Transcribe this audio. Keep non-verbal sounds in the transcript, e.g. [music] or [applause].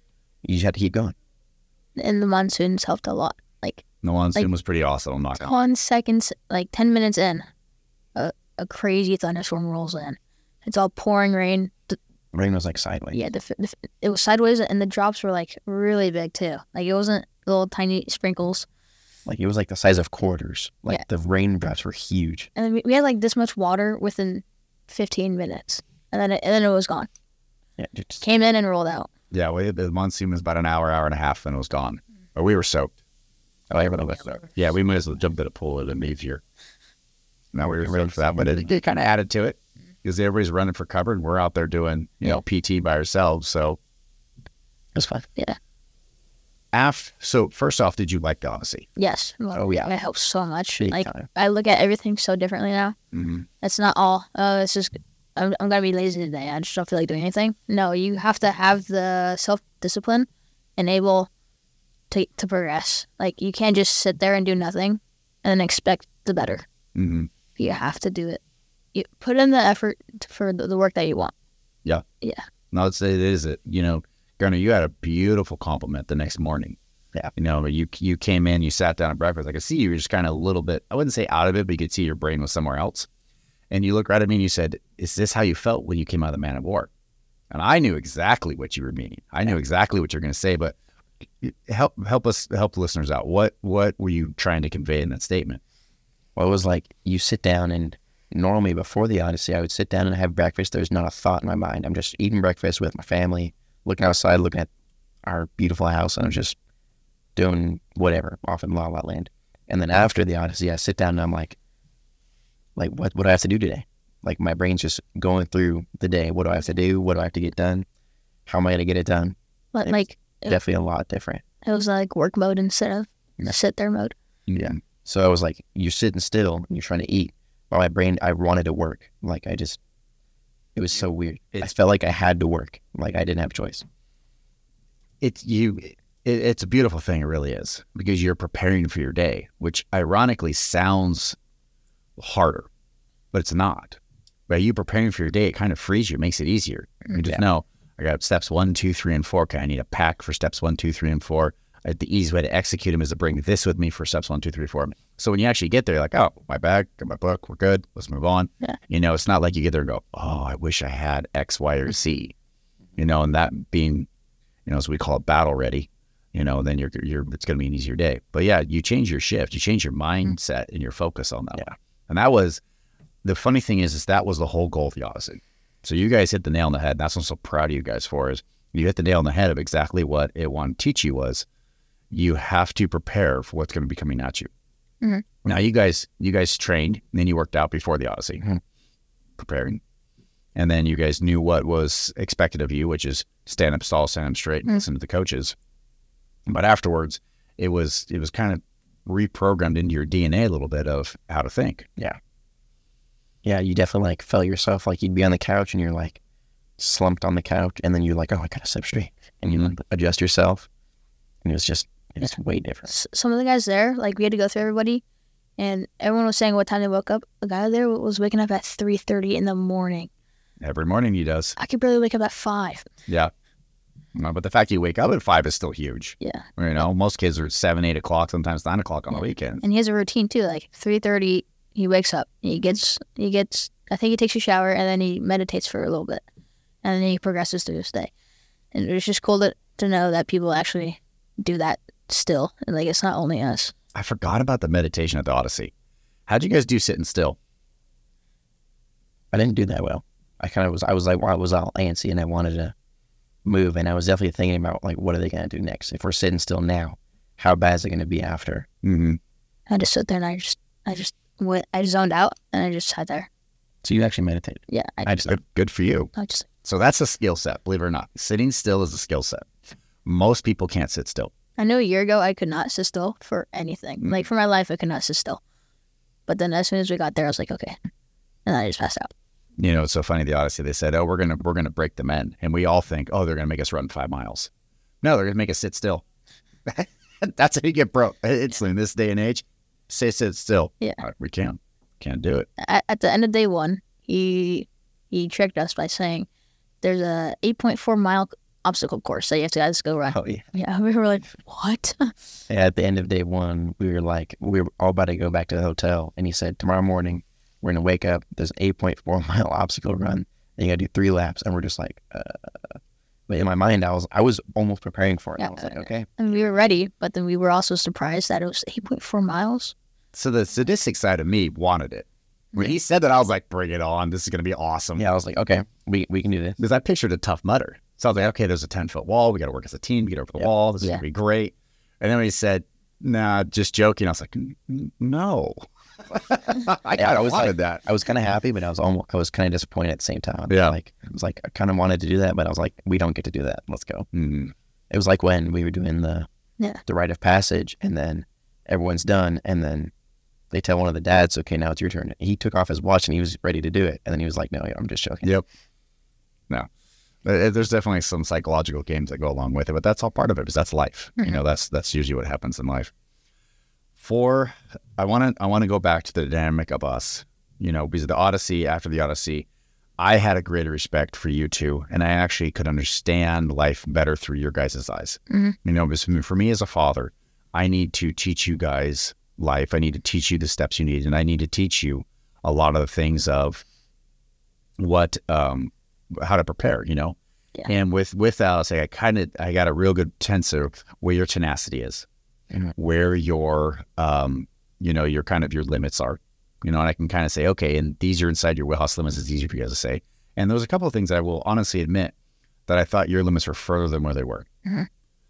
you just had to keep going. and the monsoons helped a lot. Like The one Like- soon was pretty awesome. I'm not gonna. one seconds, like ten minutes in, a, a crazy thunderstorm rolls in. It's all pouring rain. The- Rain was like sideways. yeah, the, f- the, f- it was sideways, and the drops were like really big too. Like it wasn't little tiny sprinkles. Like it was like the size of quarters. Like Yeah. the raindrops were huge. And then we- we had like this much water within 15 minutes, and then it, and then it was gone. Yeah, just- Came in and rolled out. Yeah, we, the monsoon was about an hour, hour and a half, and it was gone. But we were soaked. oh, everyone was like, Yeah, we might as well jump in a pool and leave here. Now we were Okay, ready for that, but it, it kind of added to it because everybody's running for cover, and we're out there doing you know PT by ourselves. So it was fun. after, so first off, did you like the Odyssey? Yes. Well, Oh, yeah. It helps so much. Big like time. I look at everything so differently now. Mm-hmm. That's not all. Oh, it's just I'm, I'm gonna be lazy today. I just don't feel like doing anything. No, you have to have the self discipline and able to to progress. Like you can't just sit there and do nothing and expect the better. Mm-hmm. You have to do it. You put in the effort for the, the work that you want. No, it's, it is it. You know, Gunnar, you had a beautiful compliment the next morning. Yeah. You know, you you came in, you sat down at breakfast. I could see you were just kind of a little bit, I wouldn't say out of it, but you could see your brain was somewhere else. And you looked right at me and you said, Is this how you felt when you came out of the man of war? And I knew exactly what you were meaning. I knew exactly what you were going to say, but help help us help the listeners out. What what were you trying to convey in that statement? Well, it was like you sit down and normally before the Odyssey, I would sit down and have breakfast. There's not a thought in my mind. I'm just eating breakfast with my family, looking outside, looking at our beautiful house, and I'm just doing whatever off in La La Land. And then after the Odyssey, I sit down and I'm like, like what what do I have to do today? Like my brain's just going through the day. What do I have to do? What do I have to get done? How am I gonna get it done? But Yes. like Yeah. Definitely a lot different. it was like work mode instead of Yeah. sit there mode. Yeah. So I was like, you're sitting still and you're trying to eat. But my brain, I wanted to work. Like I just, it was so weird. I It's- felt like I had to work. Like I didn't have a choice. it's you it, it's a beautiful thing it really is because you're preparing for your day which ironically sounds harder but it's not by you preparing for your day it kind of frees you it makes it easier you just Yeah. know i got steps one two three and four okay i need a pack for steps one two three and four Uh, the easy way to execute them is to bring this with me for steps one two three four so when you actually get there you're like oh my bag got my book we're good let's move on Yeah. you know it's not like you get there and go oh i wish i had x y or z you know and that being you know, as we call it, battle ready, you know, then you're, you're, it's going to be an easier day. But yeah, you change your shift, you change your mindset and your focus on that. Yeah. one. And that was the funny thing is, is that was the whole goal of the Odyssey. So you guys hit the nail on the head. That's what I'm so proud of you guys for is you hit the nail on the head of exactly what it wanted to teach you was you have to prepare for what's going to be coming at you. Mhm. Now you guys, you guys trained and then you worked out before the Odyssey Mhm. preparing. And then you guys knew what was expected of you, which is stand up stall, stand up straight, and Mm. listen to the coaches. But afterwards, it was it was kind of reprogrammed into your DNA a little bit of how to think. Yeah. You definitely like felt yourself like you'd be on the couch and you're like slumped on the couch. And then you're like, oh, I got to step straight. And you like adjust yourself. And it was just, it was way different. s- some of the guys there, like we had to go through everybody, and everyone was saying what time they woke up. The guy there was waking up at three thirty in the morning. Every morning he does. I could barely wake up at five. Yeah. Uh, But the fact you wake up at five is still huge. Yeah, You know, most kids are at seven, eight o'clock, sometimes nine o'clock on the Yeah. weekend. and he has a routine too. Like three thirty, he wakes up. He gets he gets. I think he takes a shower and then he meditates for a little bit, and then he progresses through his day. And it's just cool to to know that people actually do that still, and like it's not only us. I forgot about the meditation at the Odyssey. How'd you guys do sitting still? I didn't do that well. I kind of was, I was like, well, I was all antsy and I wanted to move. And I was definitely thinking about like, what are they going to do next? If we're sitting still now, how bad is it going to be after? Mm-hmm. I just stood there and I just I just went I zoned out and I just sat there. So you actually meditated. Yeah, I, I just, Good, good for you. I just So that's a skill set, believe it or not. Sitting still is a skill set. Most people can't sit still. I know a year ago I could not sit still for anything. Mm. Like for my life, I could not sit still. But then as soon as we got there, I was like, okay, and I just passed out. you know, it's so funny. The Odyssey, they said, "Oh, we're gonna we're gonna break the men," and we all think, "Oh, they're gonna make us run five miles." No, they're gonna make us sit still. [laughs] That's how you get broke. It's in this day and age, say sit still. Yeah. Uh, we can't can't do it. At, at the end of day one, he he tricked us by saying, "There's a 8.4 mile obstacle course that you have to guys go run." oh, yeah. Yeah, [laughs] we were like, what? [laughs] Yeah, at the end of day one, we were like, we were all about to go back to the hotel, and he said, "Tomorrow morning, We're gonna wake up. There's an 8.4 [laughs] mile obstacle run. And you gotta do three laps, and we're just like, uh, but in my mind, I was I was almost preparing for it. Yeah, I was like, uh, okay, and we were ready, but then we were also surprised that it was 8.4 miles. So the sadistic side of me wanted it. When he said that, I was like, "Bring it on! This is going to be awesome." yeah, I was like, okay, we we can do this. Because I pictured a tough mutter. So I was like, "Okay, there's a ten foot wall. We got to work as a team. to Get over the Yeah. wall. This is Yeah. going to be great." And then when he said, "Nah, just joking," I was like, "N- n- "No." [laughs] I Yeah, kind I of was wanted like- that. I was kind of happy, but I was almost I was kind of disappointed at the same time. Yeah. like I was like I kind of wanted to do that, but I was like, we don't get to do that. Let's go. Mm. It was like when we were doing the Yeah. the rite of passage, and then everyone's done, and then they tell one of the dads, okay, now it's your turn. He took off his watch and he was ready to do it, and then he was like, no, I'm just joking. Yep. No, Uh, there's definitely some psychological games that go along with it, but that's all part of it because that's life. You know, that's that's usually what happens in life. For I want to I want to go back to the dynamic of us. You know, because the Odyssey after the Odyssey, I had a greater respect for you two, and I actually could understand life better through your guys' eyes. Mhm. You know, because for me as a father, I need to teach you guys life. I need to teach you the steps you need, and I need to teach you a lot of the things of what um how to prepare. You know, Yeah. and with with Alice, I kind of I got a real good sense of where your tenacity is, Mhm. where your um you know your kind of your limits are. You know, and I can kind of say, okay, and these are inside your wheelhouse limits. It's easier for you guys to say. And there was a couple of things I will honestly admit that I thought your limits were further than where they were. Mhm.